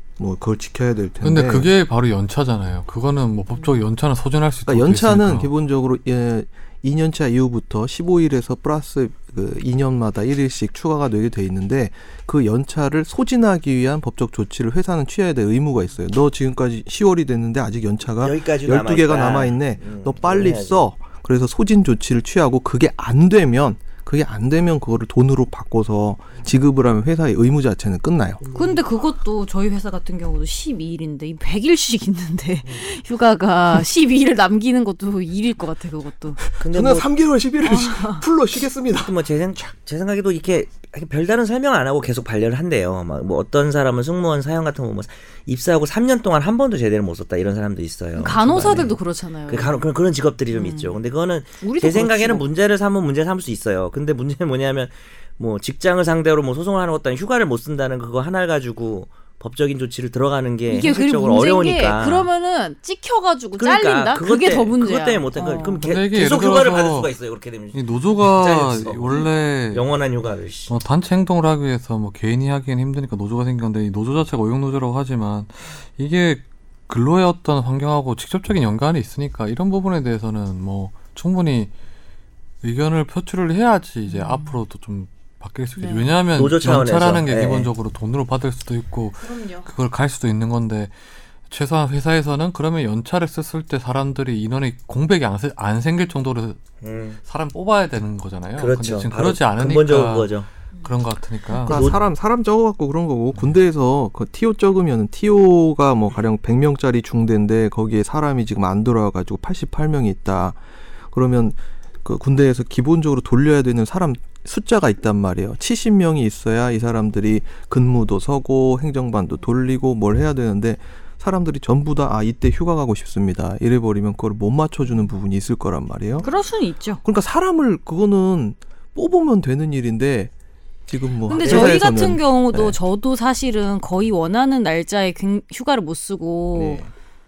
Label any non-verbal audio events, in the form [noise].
뭐 그걸 지켜야 될 텐데. 근데 그게 바로 연차잖아요. 그거는 뭐 법적 연차는 소진할 수 있다. 음. 그러니까 연차는 기본적으로 예, 2년차 이후부터 15일에서 플러스 그 2년마다 1일씩 추가가 되게 돼 있는데 그 연차를 소진하기 위한 법적 조치를 회사는 취해야 될 의무가 있어요. 너 지금까지 10월이 됐는데 아직 연차가 여기까지 12개가 남아 있네. 음, 너 빨리 그래야지. 써. 그래서 소진 조치를 취하고 그게 안 되면 그게 안 되면 그거를 돈으로 바꿔서 지급을 하면 회사의 의무 자체는 끝나요. 근데 그것도 저희 회사 같은 경우도 12일인데 이 100일씩 있는데 [laughs] 휴가가 12일을 남기는 것도 일일 것 같아 그것도. 근데 뭐, 어. 3개월 11일 풀로 쉬겠습니다. 뭐 제, 생, 제 생각에도 이렇게 별다른 설명 안 하고 계속 반려를 한대요. 막 뭐 어떤 사람은 승무원 사형 같은 거뭐 입사하고 3년 동안 한 번도 제대로 못 썼다 이런 사람도 있어요. 간호사들도 그렇잖아요. 그 간호, 그런, 그런 직업들이 좀 있죠. 근데 그거는 음. 우리도 제 생각에는 그렇지 뭐. 문제를 삼으면 문제 삼을 수 있어요. 근데 문제는 뭐냐면 뭐 직장을 상대로 뭐 소송을 하는 것도 아니고 휴가를 못 쓴다는 그거 하나를 가지고 법적인 조치를 들어가는 게 이게 그리고 현실적으로 문제인 어려우니까. 게 그러면은 찍혀가지고 그러니까 잘린다. 그것 그게 때- 더 문제야. 그것 때문에 못한 어. 거. 그럼 근데 개, 이게 계속 예를 휴가를 들어서 받을 수가 있어요. 그렇게 되면 이 노조가 짜였어. 원래 영원한 휴가를. 씨. 어, 단체 행동을 하기 위해서 뭐 개인이 하기엔 힘드니까 노조가 생긴 건데 이 노조 자체가 오용노조라고 하지만 이게 근로의 어떤 환경하고 직접적인 연관이 있으니까 이런 부분에 대해서는 뭐 충분히 의견을 표출을 해야지 이제 앞으로도 좀 바뀔 수 있겠죠. 네. 왜냐하면 음. 노조 차원에서. 연차라는 게 예. 기본적으로 돈으로 받을 수도 있고 그럼요. 그걸 갈 수도 있는 건데 최소한 회사에서는 그러면 연차를 썼을 때 사람들이 인원이 공백이 안, 세- 안 생길 정도로 음. 사람 뽑아야 되는 거잖아요. 근데 그렇죠. 지금 바로 그러지 근본적으로 않으니까 그거죠. 그런 것 같으니까 그러니까 사람 사람 적어갖고 그런 거고 군대에서 그 TO 적으면 TO가 뭐 가령 100명짜리 중대인데 거기에 사람이 지금 안 들어와가지고 88명이 있다. 그러면 그 군대에서 기본적으로 돌려야 되는 사람 숫자가 있단 말이에요. 70명이 있어야 이 사람들이 근무도 서고 행정반도 돌리고 뭘 해야 되는데 사람들이 전부 다 아 이때 휴가 가고 싶습니다. 이래 버리면 그걸 못 맞춰주는 부분이 있을 거란 말이에요. 그럴 수는 있죠. 그러니까 사람을 그거는 뽑으면 되는 일인데 지금 뭐그 근데 회사에서는 저희 같은 경우도 네. 저도 사실은 거의 원하는 날짜에 굉- 휴가를 못 쓰고 네.